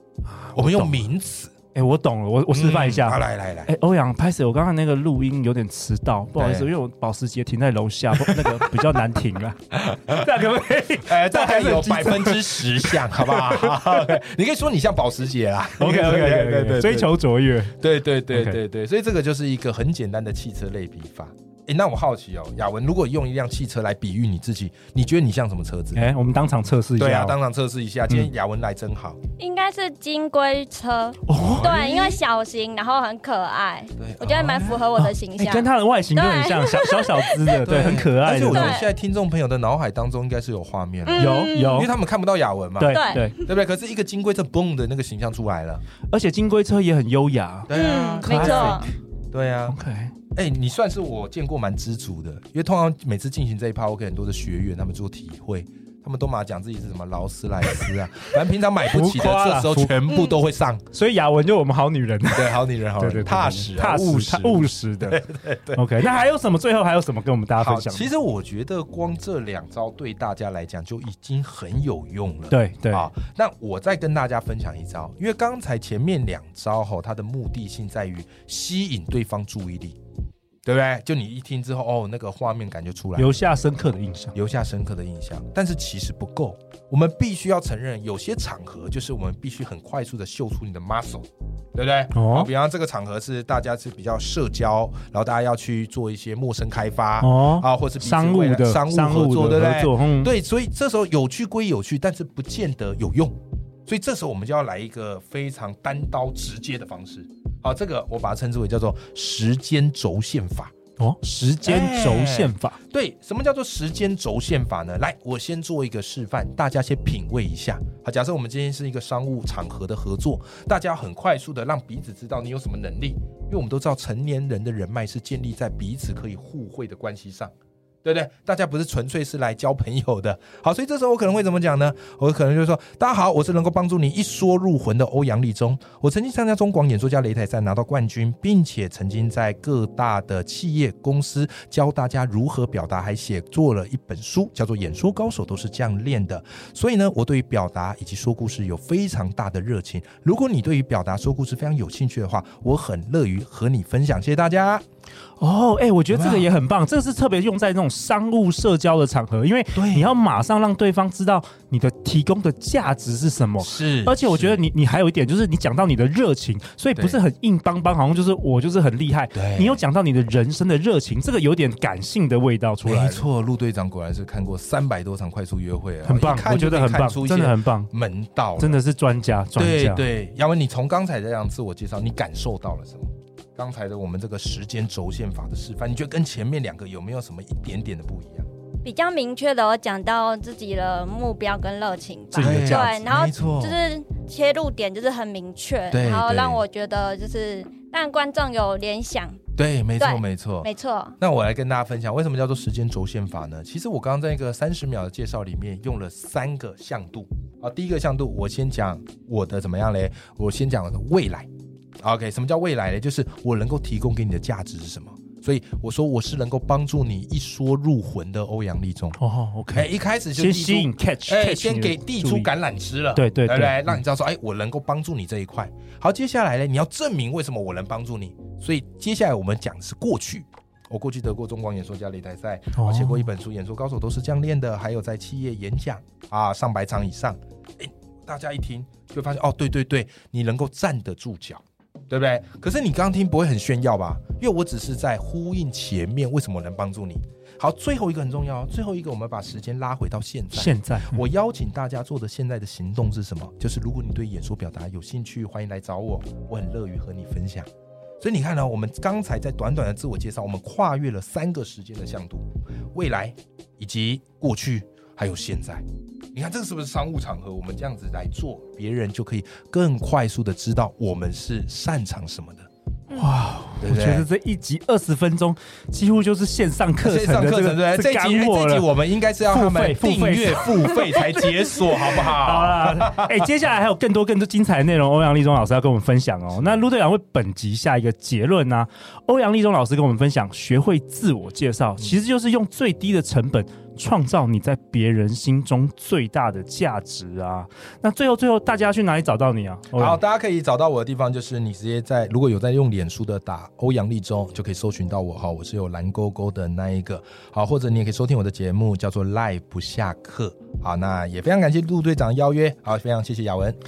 我们用名词。哎、我懂了，我我示范一下。嗯好，来来来，哎，欧阳，拍摄，我刚刚那个录音有点迟到，不好意思，因对为我保时捷停在楼下，不那个比较难停 啊。这样可不可以？哎，大概还是很有机智百分之十 像，好不好？你可以说你像保时捷 啦。 OK OK 对 OK 对 OK，对，追求卓越。对对对 OK 对对，所以这个就是一个很简单的汽车类比法。哎，那我好奇哦，雅文，如果用一辆汽车来比喻你自己，你觉得你像什么车子？哎、我们当场测试一下哦、嗯对啊，当场测试一下。今天雅文来真好，应该是金龟车，哦，对，因为小型，然后很可爱，对我觉得蛮符合我的形哦你、哎象。跟它的外形都很像，小小小只的，对，很可爱而且我觉得的，对现在听众朋友的脑海当中应该是有画面了，嗯有因有为，他们看不到雅文哦嘛，对对对，对不对？可是一个金龟这嘣的那个形象出来了，而且金龟车也很优雅。对啊，嗯没 classic 错，对啊， OK，哎、你算是我见过蛮知足的，因为通常每次进行这一趴，我给很多的学员他们做体会，他们都嘛讲自己是什么劳斯莱 斯啊，反正平常买不起的，浮夸啦这时候浮全部都会上。所以雅文就我们好女人，对，好女人，好对女对，对人，踏实啊、踏实务实、踏务实的。OK，那还有什么？最后还有什么跟我们大家啊好，分享的？其实我觉得光这两招对大家来讲就已经很有用了。对对，啊，那我再跟大家分享一招，因为刚才前面两招哈，它的目的性在于吸引对方注意力，对不对？就你一听之后，哦，那个画面感就出来了，留下深刻的印象。留下深刻的印象。但是其实不够，我们必须要承认，有些场合就是我们必须很快速的秀出你的 muscle，对不对？哦哦，比方这个场合是大家是比较社交，然后大家要去做一些陌生开发。哦，啊，或是彼此商务未来的商务合作，对的合不对？作，嗯，对，所以这时候有趣归有趣，但是不见得有用。所以这时候我们就要来一个非常单刀直接的方式。好，这个我把它称之为叫做时间轴线法。哦，时间轴线法，对，什么叫做时间轴线法呢？来，我先做一个示范，大家先品味一下。好，假设我们今天是一个商务场合的合作，大家很快速的让彼此知道你有什么能力，因为我们都知道成年人的人脉是建立在彼此可以互惠的关系上。对不对？大家不是纯粹是来交朋友的。好，所以这时候我可能会怎么讲呢？我可能就说：“大家好，我是能够帮助你一说入魂的欧阳立中。我曾经参加中广演说家擂台赛拿到冠军，并且曾经在各大的企业公司教大家如何表达，还写作了一本书，叫做《演说高手都是这样练的》。所以呢，我对于表达以及说故事有非常大的热情。如果你对于表达、说故事非常有兴趣的话，我很乐于和你分享。谢谢大家。哦，哎、我觉得这个也很棒，这个是特别用在那种商务社交的场合，因为对你要马上让对方知道你的提供的价值是什么。是而且我觉得你你还有一点就是你讲到你的热情，所以不是对很硬邦邦，好像就是我就是很厉害。对你有讲到你的人生的热情，这个有点感性的味道出来没了，错，陆队长果然是看过三百多场快速约会啊，很棒一，看我觉得就可以很看棒，出一真的些很棒，门道了，真的是专家专对家。对。杨文，你从刚才这样自我介绍，你感受到了什么？刚才的我们这个时间轴线法的示范，你觉得跟前面两个有没有什么一点点的不一样？比较明确的，我讲到自己的目标跟热情吧自。己的价对，然后没错，就是切入点就是很明确，哦对然后对让我觉得就是让观众有联想，对，没错，对没错。没错，那我来跟大家分享，为什么叫做时间轴线法呢？其实我刚刚在一个三十秒的介绍里面用了三个向度啊。第一个向度，我先讲我的怎么样嘞？我先讲我的未来。OK，什么叫未来呢？就是我能够提供给你的价值是什么？所以我说我是能够帮助你一说入魂的欧阳立中。哦，OK，哎，一开始就先递出吸引 catch，哎， catch 先你的给递注出意，橄榄枝了，对对对不对嗯对？让你知道说，哎，我能够帮助你这一块。好，接下来呢，你要证明为什么我能帮助你。所以接下来我们讲的是过去。我过去得过中广演说家擂台赛，哦我写过一本书《演说高手》，都是这样练的。还有在企业演讲啊，上百场以上，哎，大家一听就会发现，哦，对对对，你能够站得住脚，对不对？可是你刚听不会很炫耀吧？因为我只是在呼应前面为什么我能帮助你。好，最后一个很重要，最后一个我们把时间拉回到现在。现在我邀请大家做的现在的行动是什么？就是如果你对演说表达有兴趣，欢迎来找我，我很乐于和你分享。所以你看呢、我们刚才在短短的自我介绍，我们跨越了三个时间的向度，未来以及过去，还有现在。你看这个是不是商务场合？我们这样子来做，别人就可以更快速的知道我们是擅长什么的。哇，对我不觉对得这一集二十分钟几乎就是线上课线程上的课这程对个不对？这干集哎货这集了。我们应该是要他们付费订付费阅付费才解锁，好不好好？啊啦，哎、接下来还有更多更多精彩的内容，欧阳立中老师要跟我们分享哦。那陆队长会本集下一个结论呢、欧阳立中老师跟我们分享，学会自我介嗯绍，其实就是用最低的成本创造你在别人心中最大的价值啊。那最后最后，大家要去哪里找到你啊？欧阳好，，大家可以找到我的地方，就是你直接在如果有在用脸书的打欧阳立中，就可以搜寻到我哈，我是有蓝勾勾的那一个，好，或者你也可以收听我的节目，叫做 Live 不下课，好，那也非常感谢陆队长的邀约，好，非常谢谢雅文。